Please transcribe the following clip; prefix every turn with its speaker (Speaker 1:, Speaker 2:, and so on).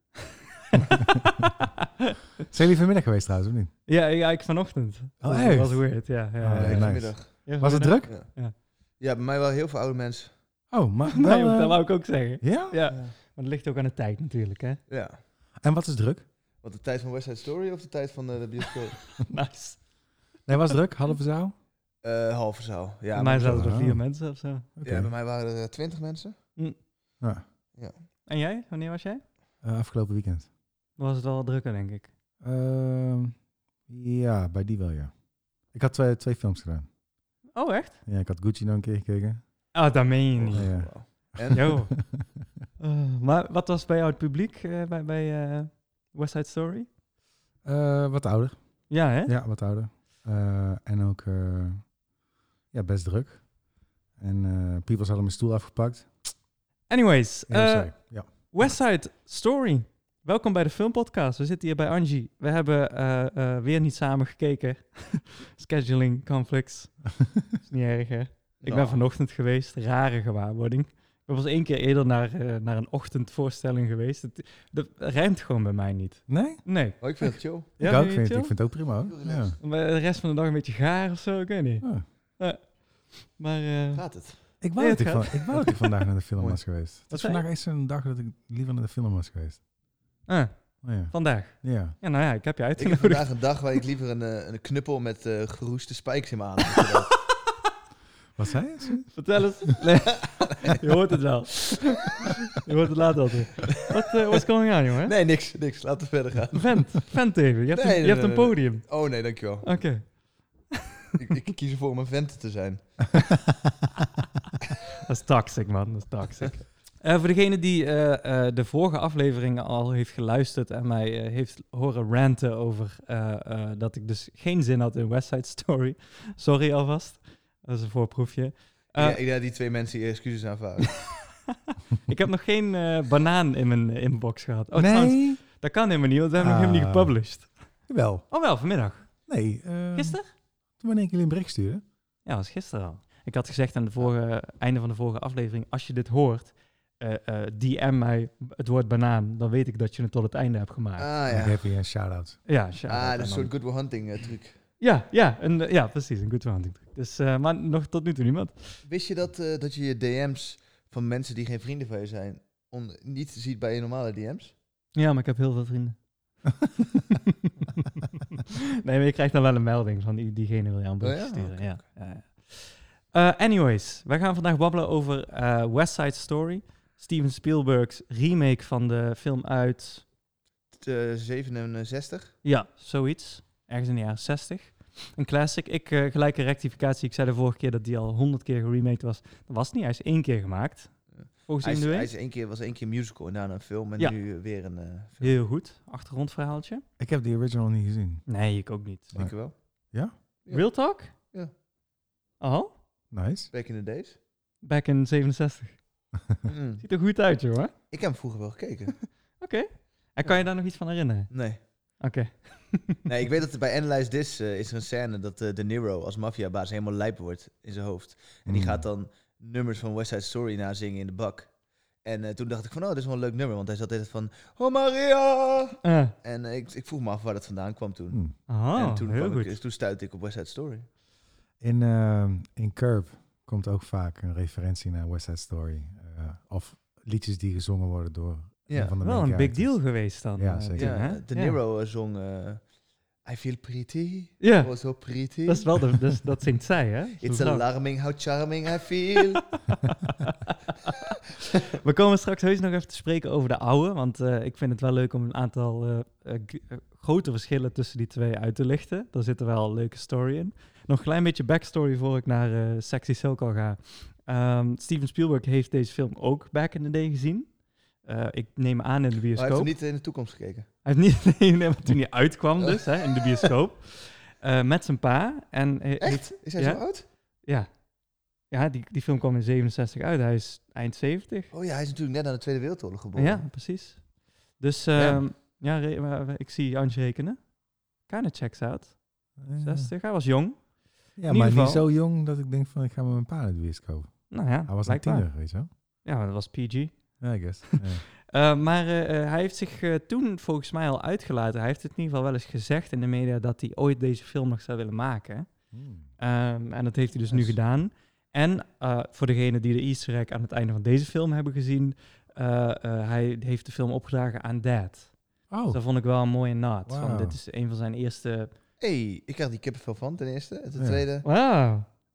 Speaker 1: Zijn jullie vanmiddag geweest trouwens, of niet?
Speaker 2: Ja, ja, ik vanochtend.
Speaker 1: Oh,
Speaker 2: Dat
Speaker 1: echt?
Speaker 2: was weird, ja. ja,
Speaker 1: Oh,
Speaker 2: ja.
Speaker 1: echt? nice.
Speaker 3: middag.
Speaker 2: Ja,
Speaker 1: Was het
Speaker 2: vanmiddag?
Speaker 1: druk?
Speaker 3: Ja.
Speaker 2: Ja.
Speaker 3: ja, bij mij wel heel veel oude mensen.
Speaker 1: Oh, maar wel,
Speaker 2: Nee, joh,
Speaker 1: eh,
Speaker 2: dat wou ik ook zeggen.
Speaker 1: Ja?
Speaker 2: Ja,
Speaker 3: Ja.
Speaker 2: maar dat ligt ook aan de tijd natuurlijk, hè.
Speaker 3: ja.
Speaker 1: En wat is druk?
Speaker 3: Wat de tijd van West Side Story of de tijd van eh, de bioscoop?
Speaker 2: nice.
Speaker 1: Nee, was druk? Halve zaal?
Speaker 3: Eh, halve zaal. Ja,
Speaker 2: Bij mij
Speaker 3: maar-
Speaker 2: zaten er
Speaker 1: Ah.
Speaker 2: vier mensen of zo.
Speaker 1: Oké.
Speaker 3: ja, bij mij waren er twintig mensen.
Speaker 2: En jij? Wanneer was jij?
Speaker 1: Eh, afgelopen weekend.
Speaker 2: Was het wel drukker, denk ik.
Speaker 1: Ehm, ja, bij die wel, ja. Ik had twee, twee films gedaan.
Speaker 2: Oh, echt?
Speaker 1: Ja, ik had Gucci nog een keer gekeken.
Speaker 2: Ah, dat meen je niet.
Speaker 1: Ja, Oh, ja.
Speaker 3: Oh, Wauw. En?
Speaker 2: Yo. Eh, maar wat was bij jou het publiek eh, bij, bij eh, West Side Story?
Speaker 1: Eh, wat ouder.
Speaker 2: Ja, hè?
Speaker 1: Ja, wat ouder. Eh, en ook eh, ja, best druk. En eh Peoples hadden mijn stoel afgepakt.
Speaker 2: Anyways,
Speaker 1: Heel
Speaker 2: eh,
Speaker 1: saai. ja.
Speaker 2: West Side Story. Welkom bij de filmpodcast. We zitten hier bij Angie. We hebben eh, eh, weer niet samen gekeken. Scheduling conflicts. Is niet erg, hè? Ik ben
Speaker 3: Nou,
Speaker 2: vanochtend geweest. Rare gewaarwording. Ik was één keer eerder naar, eh, naar een ochtendvoorstelling geweest. Het, dat rijmt gewoon bij mij niet.
Speaker 1: Nee?
Speaker 2: Nee.
Speaker 3: Oh, ik vind het chill.
Speaker 2: Ja,
Speaker 1: ik, ook
Speaker 2: vind je
Speaker 1: vind,
Speaker 2: chill?
Speaker 1: ik vind het ook prima. hoor.
Speaker 3: Heel
Speaker 1: Ja.
Speaker 3: relaxed.
Speaker 2: Maar de rest van de dag een beetje gaar of zo, ik weet niet.
Speaker 1: Ah.
Speaker 2: Maar eh,
Speaker 3: Gaat het?
Speaker 1: Ik
Speaker 2: Nee,
Speaker 1: wou, dat
Speaker 2: het
Speaker 1: ik,
Speaker 2: gaat.
Speaker 1: van- ik wou dat ik vandaag naar de film
Speaker 3: Mooi.
Speaker 1: was geweest. Het is
Speaker 2: zei
Speaker 1: vandaag eens een dag dat ik liever naar de film was geweest.
Speaker 2: ah,
Speaker 1: Oh, ja.
Speaker 2: vandaag.
Speaker 1: ja.
Speaker 2: Ja, nou ja, ik heb je
Speaker 3: Ik heb
Speaker 2: uitgenodigd.
Speaker 3: vandaag een dag waar ik liever een, eh, een knuppel met eh, geroeste spikes in mijn aan heb. gedaan.
Speaker 1: Wat zei je?
Speaker 2: Vertel eens. Nee. Je hoort het wel. Je hoort het later altijd. Wat eh, what's going on, jongen?
Speaker 3: Nee, niks, niks. Laten we verder gaan.
Speaker 2: Vent, vent even. Je hebt,
Speaker 3: Nee,
Speaker 2: een, je
Speaker 3: nee,
Speaker 2: hebt een
Speaker 3: nee, nee.
Speaker 2: podium.
Speaker 3: Oh nee, dankjewel.
Speaker 2: Oké.
Speaker 3: Ik, ik kies ervoor om een vent te zijn.
Speaker 2: Dat is toxic, man. Dat is toxic. Eh, voor degene die eh, eh, de vorige afleveringen al heeft geluisterd en mij eh, heeft horen ranten over eh, eh, dat ik dus geen zin had in West Side Story. Sorry alvast. Dat is een voorproefje. Eh,
Speaker 3: ja, ik denk dat die twee mensen hier excuses aanvaarden.
Speaker 2: Ik heb nog geen eh, banaan in mijn inbox gehad. Oh,
Speaker 1: nee.
Speaker 2: trouwens, dat kan helemaal niet, want we hebben nog helemaal niet
Speaker 1: Ah.
Speaker 2: gepublished.
Speaker 1: Wel.
Speaker 2: Oh wel, vanmiddag.
Speaker 1: Nee. eh,
Speaker 2: Gisteren?
Speaker 1: Toen wanneer ik jullie een bericht stuurde.
Speaker 2: Ja, dat was gisteren al. Ik had gezegd aan het vorige, einde van de vorige aflevering, als je dit hoort, eh, eh, DM mij het woord banaan, dan weet ik dat je het tot het einde hebt
Speaker 3: Ah
Speaker 2: gemaakt.
Speaker 1: Ik
Speaker 3: ja.
Speaker 1: heb je een shout-out.
Speaker 2: ja, shout-out
Speaker 3: Ah,
Speaker 2: aan
Speaker 3: dat is een
Speaker 2: Anne.
Speaker 3: soort good will hunting eh, truc.
Speaker 2: ja, ja, een, eh, ja, precies, een good hunting trick. Dus, eh, maar nog tot nu toe niemand.
Speaker 3: Wist je dat, eh, dat je je DM's van mensen die geen vrienden van je zijn on- niet ziet bij je normale DM's?
Speaker 2: Ja, maar ik heb heel veel vrienden. nee, maar je krijgt dan wel een melding van die, diegene wil je aan bericht
Speaker 3: Oh ja?
Speaker 2: sturen.
Speaker 3: Oké,
Speaker 2: ja. ja, ja. Eh, anyways, wij gaan vandaag babbelen over eh, West Side Story. Steven Spielberg's remake van de film uit
Speaker 3: T- eh, 67.
Speaker 2: Ja, zoiets. Ergens in de jaren 60. Een classic. Ik eh gelijke rectificatie. Ik zei de vorige keer dat die al honderd keer geremaked was. Dat was het niet. Hij is één keer gemaakt. Volgens
Speaker 3: Hij, is, hij
Speaker 2: IMDb.
Speaker 3: is één keer, was één keer musical en daarna een film en
Speaker 2: Ja.
Speaker 3: nu eh, weer een eh, film.
Speaker 2: Heel goed. Achtergrondverhaaltje.
Speaker 1: Ik heb die original niet gezien.
Speaker 2: Nee, ik ook niet.
Speaker 3: Denk je wel? Ja.
Speaker 2: Real Talk?
Speaker 3: Ja.
Speaker 2: Oh,
Speaker 1: Nice.
Speaker 3: Back in the days.
Speaker 2: back in 67.
Speaker 3: Mm.
Speaker 2: Ziet er goed uit, joh. Oké.
Speaker 3: Ik heb hem vroeger wel gekeken.
Speaker 2: En kan je daar nog iets van herinneren?
Speaker 3: Nee.
Speaker 2: Oké.
Speaker 3: Nee, ik weet dat er bij Analyze This eh, is er een scène dat eh, De Niro als maffiabaas helemaal lijp wordt in zijn hoofd. En die
Speaker 1: Mm.
Speaker 3: gaat dan nummers van West Side Story nazingen in de bak. En eh, toen dacht ik van, oh, dit is wel een leuk nummer. Want hij zat altijd van, oh Maria!
Speaker 2: Eh,
Speaker 3: En eh, ik, ik vroeg me af waar dat vandaan kwam toen.
Speaker 1: Hmm.
Speaker 2: oh,
Speaker 3: en toen,
Speaker 2: heel
Speaker 3: kwam
Speaker 2: goed.
Speaker 3: ik, dus toen stuitte ik op West Side Story.
Speaker 1: In, ehm, in Curb komt ook vaak een referentie naar West Side Story. eh, of liedjes die gezongen worden door
Speaker 3: Ja,
Speaker 1: een van de
Speaker 2: Wel
Speaker 1: main
Speaker 2: een big deal
Speaker 1: characters.
Speaker 2: geweest dan.
Speaker 1: Ja,
Speaker 2: eh,
Speaker 1: zeker.
Speaker 2: toen,
Speaker 3: Ja,
Speaker 2: hè?
Speaker 3: De
Speaker 2: Ja.
Speaker 3: Niro eh, zong eh, I feel pretty,
Speaker 2: Ja,
Speaker 3: oh so pretty.
Speaker 2: dat is wel de, dus, dat zingt zij, hè?
Speaker 3: It's
Speaker 2: Zo'n vrouw.
Speaker 3: alarming how charming I feel.
Speaker 2: We komen straks heus nog even te spreken over de oude, want eh, ik vind het wel leuk om een aantal eh, eh, g- eh, grote verschillen tussen die twee uit te lichten. Daar zit er wel een leuke story in. Nog een klein beetje backstory voor ik naar eh, Sexy Silk al ga. Ehm, Steven Spielberg heeft deze film ook back in the day gezien. Eh, ik neem aan in de
Speaker 3: Maar hij heeft
Speaker 2: bioscoop.
Speaker 3: er niet in de toekomst gekeken.
Speaker 2: Hij heeft niet, nee, nee, maar toen hij uitkwam dus, hè, in de bioscoop. Eh, met zijn pa. En he- heeft-
Speaker 3: Echt? Is hij
Speaker 2: Ja.
Speaker 3: zo oud?
Speaker 2: ja, ja die, die film kwam in 67 uit. Hij is eind 70.
Speaker 3: Oh ja, hij is natuurlijk net aan de Tweede Wereldoorlog geboren.
Speaker 2: Ja, precies. Dus
Speaker 3: Ja.
Speaker 2: ehm, ja, re- maar ik zie Anje rekenen. Kind checks out.
Speaker 1: Ja.
Speaker 2: 60, hij was jong.
Speaker 1: eh, Ja,
Speaker 2: In
Speaker 1: maar
Speaker 2: ieder
Speaker 1: niet
Speaker 2: geval-
Speaker 1: zo jong dat ik denk van ik ga met mijn pa naar de bioscoop.
Speaker 2: Nou ja,
Speaker 1: Hij was een
Speaker 2: blijkbaar.
Speaker 1: tiener, weet je wel.
Speaker 2: Ja, maar dat was PG.
Speaker 1: Ja, I guess. Ja.
Speaker 2: Eh, maar eh, eh, hij heeft zich eh, toen volgens mij al uitgelaten. Hij heeft het in ieder geval wel eens gezegd in de media dat hij ooit deze film nog zou willen maken.
Speaker 1: Hmm.
Speaker 2: Ehm, en dat heeft hij dus nu
Speaker 1: Nice.
Speaker 2: gedaan. En eh, voor degenen die de Easter egg aan het einde van deze film hebben gezien, eh, eh, hij heeft de film opgedragen aan Dad. Dus
Speaker 1: Oh,
Speaker 2: dat vond ik wel een mooie naad. Van,
Speaker 1: Wauw.
Speaker 2: dit is een van zijn eerste.
Speaker 3: hey, ik krijg die kippenvel van ten eerste. En ten
Speaker 1: Ja.
Speaker 3: tweede,
Speaker 2: Wow.